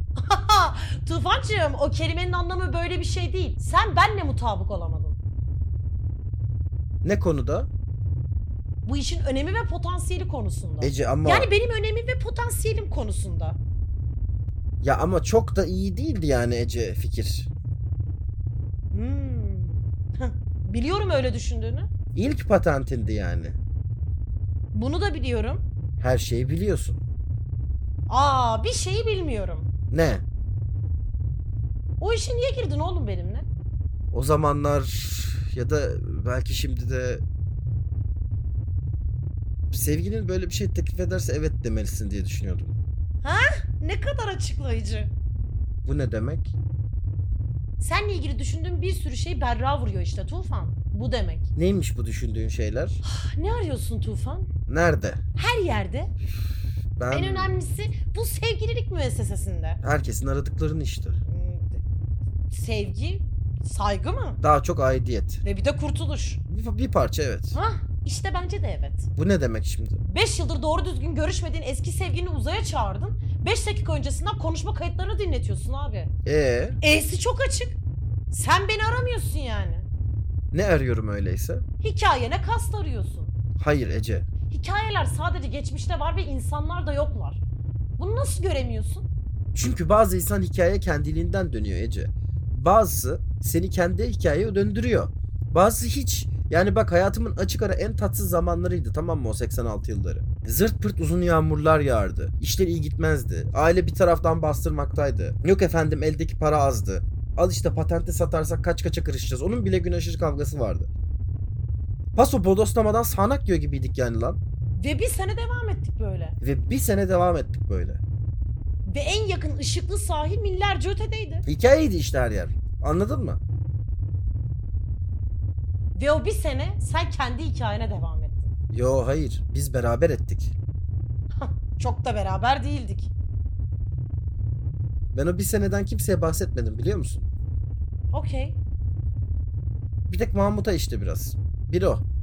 Ha, Tufancığım o kelimenin anlamı böyle bir şey değil. Sen benle mutabık olamadın. Ne konuda? Bu işin önemi ve potansiyeli konusunda. Ece ama yani benim önemim ve potansiyelim konusunda. ya ama çok da iyi değildi yani Ece fikir. Hmm. Heh, Biliyorum öyle düşündüğünü. İlk patentindi yani. Bunu da biliyorum. Her şeyi biliyorsun. Aa bir şeyi bilmiyorum. Ne? O işe niye girdin oğlum benimle? O zamanlar ya da belki şimdi de sevgilin böyle bir şey teklif ederse evet demelisin diye düşünüyordum. Ne kadar açıklayıcı. Bu ne demek? Seninle ilgili düşündüğüm bir sürü şey berra vuruyor işte Tufan. Bu demek. Neymiş bu düşündüğün şeyler? Ne arıyorsun Tufan? Nerede? Her yerde. Ben En önemlisi bu sevgililik müessesesinde. herkesin aradıklarını işte. Hmm, sevgi, saygı mı? Daha çok aidiyet. Ve bir de kurtuluş. Bir, bir parça evet. Hah işte bence de evet. Bu ne demek şimdi? 5 yıldır doğru düzgün görüşmediğin eski sevgilini uzaya çağırdın. 5 dakika öncesinden konuşma kayıtlarını dinletiyorsun abi. Ee, E'si çok açık. Sen beni aramıyorsun yani. ne arıyorum öyleyse? Hikayene kast arıyorsun. Hayır Ece. Hikayeler sadece geçmişte var ve insanlar da yoklar. Bunu nasıl göremiyorsun? Çünkü bazı insan hikaye kendiliğinden dönüyor Ece. Bazısı seni kendi hikayeye döndürüyor. Bazısı hiç. Yani bak hayatımın açık ara en tatsız zamanlarıydı tamam mı o 86 yılları. Zırt pırt uzun yağmurlar yağardı. İşler iyi gitmezdi. Aile bir taraftan bastırmaktaydı. Yok efendim eldeki para azdı. Al işte patente satarsak kaç kaça kırışacağız. Onun bile gün aşırı kavgası vardı. Paso bodoslamadan sağanak yiyor gibiydik yani lan. Ve bir sene devam ettik böyle. Ve bir sene devam ettik böyle. Ve en yakın ışıklı sahil millerce ötedeydi. Hikayeydi işte her yer. Anladın mı? Ve o bir sene sen kendi hikayene devam ettin. Yo hayır. Biz beraber ettik. Çok da beraber değildik. Ben o bir seneden kimseye bahsetmedim biliyor musun? Okey. Bir tek Mahmut'a işte biraz. Bir o.